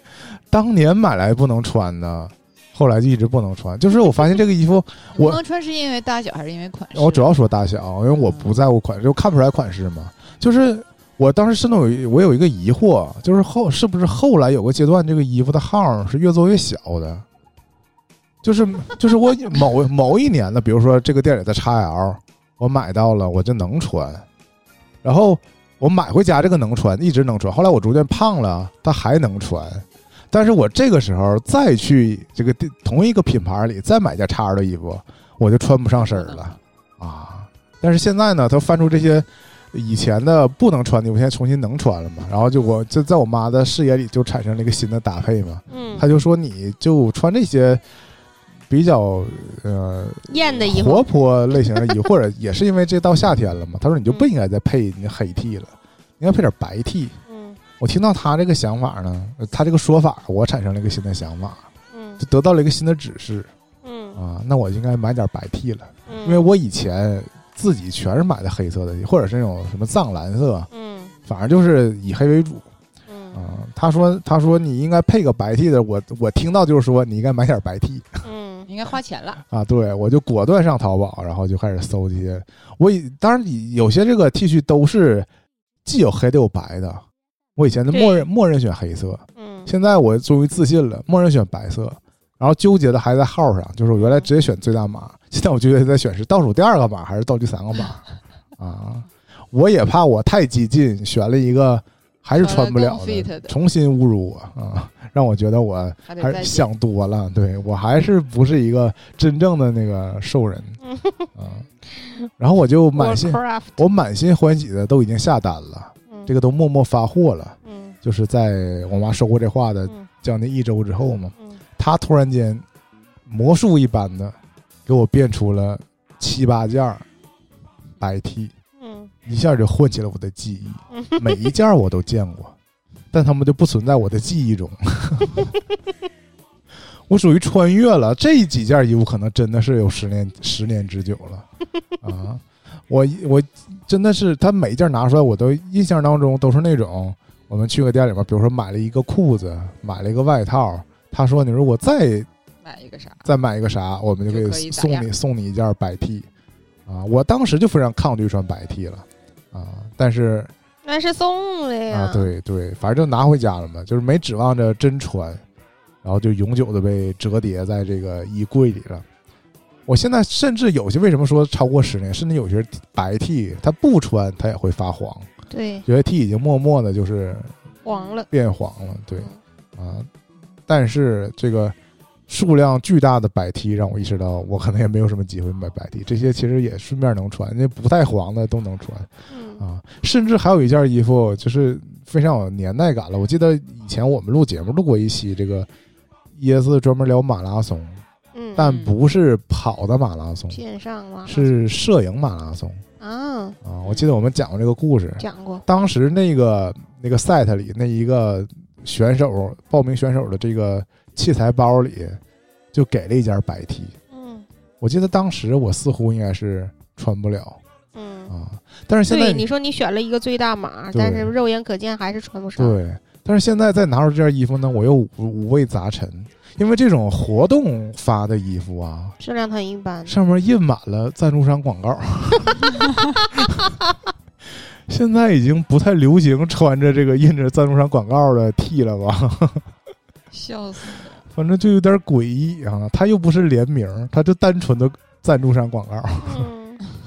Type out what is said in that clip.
当年买来不能穿的，后来就一直不能穿。就是我发现这个衣服，我不能穿是因为大小还是因为款式？我主要说大小，因为我不在乎款，就看不出来款式嘛。就是我当时甚至有一我有一个疑惑，就是后是不是后来有个阶段，这个衣服的号儿是越做越小的？就是就是我 某某一年的，比如说这个店里的 XL，我买到了，我就能穿，然后我买回家这个能穿，一直能穿。后来我逐渐胖了，它还能穿。但是我这个时候再去这个店同一个品牌里再买件 XL 的衣服，我就穿不上身儿了啊！但是现在呢，他翻出这些以前的不能穿的，我现在重新能穿了嘛。然后就我就在我妈的视野里就产生了一个新的搭配嘛。嗯，她就说你就穿这些比较呃艳的衣活服，泼类型的衣服，或者也是因为这到夏天了嘛。她说你就不应该再配你黑 T 了，你应该配点白 T。嗯我听到她这个想法呢，呃她这个说法，我产生了一个新的想法，嗯就得到了一个新的指示嗯啊。那我应该买点白 T 了。嗯，因为我以前自己全是买的黑色的，或者是那种什么藏蓝色，嗯反正就是以黑为主啊、嗯他说，他说你应该配个白 T 的，我我听到就是说你应该买点白 T 嗯应该花钱了。啊，对我就果断上淘宝，然后就开始搜这些。我以当然以有些这个 T 恤都是既有黑的有白的，我以前的默认默认选黑色，嗯，现在我终于自信了，默认选白色。然后纠结的还在号上，就是我原来直接选最大码，现在我纠结在选是倒数第二个码还是倒第三个 码啊！我也怕我太激进，选了一个还是穿不了穿了更 fit 的，的重新侮辱我啊，让我觉得我还得还再是想多了，对我还是不是一个真正的那个兽人嗯 啊。然后我就满心， Warcraft，我满心欢喜的都已经下单了，嗯这个都默默发货了，嗯就是在我妈说过这话的嗯将近一周之后嘛，嗯他突然间魔术一般的给我变出了七八件儿白 T，嗯一下就唤起了我的记嗯忆，每一件儿我都见过，但他们就不存在我的记忆中。 我属于穿越了，这几件衣服可能真的是有十年十年之久了啊！我我真的是，他每一件拿出来，我都印象当中都是那种，我们去个店里面，比如说买了一个裤子，买了一个外套，他说你如果再买一个啥？再买一个啥，我们就就可可以以打送样你送你一件白 T，啊，我当时就非常抗拒穿白 T 了，啊，但是那是送的呀，啊，，对对，反正就拿回家了嘛，就是没指望着真穿，然后就永久的被折叠在这个衣柜里了。我现在甚至有些为什么说超过十年，甚至有些白 T 它不穿它也会发黄，对，有些 T 已经默默的就是黄了，变黄了，对啊，但是这个数量巨大的白 T 让我意识到，我可能也没有什么机会买白 T，这些其实也顺便能穿，那不太黄的都能穿。嗯啊，甚至还有一件衣服就是非常有年代感了。我记得以前我们录节目录过一期这个椰子专门聊马拉松，嗯，但不是跑的马拉松，线上嘛，是摄影马拉松啊，啊。我记得我们讲过这个故事，讲过，当时那个那个 set 里那一个选手报名选手的这个器材包里就给了一件白 T。嗯我记得当时我似乎应该是穿不了嗯。啊，但是现在对，你说你选了一个最大码，对但是肉眼可见还是穿不上。对，但是现在再拿出这件衣服呢，我又五五味杂陈，因为这种活动发的衣服啊，质量很一般。上面印满了赞助商 广告。现在已经不太流行穿着这个印着赞助商广告的 T 了吧？笑死！反正就有点诡异啊！它又不是联名，它就单纯的赞助商广告嗯，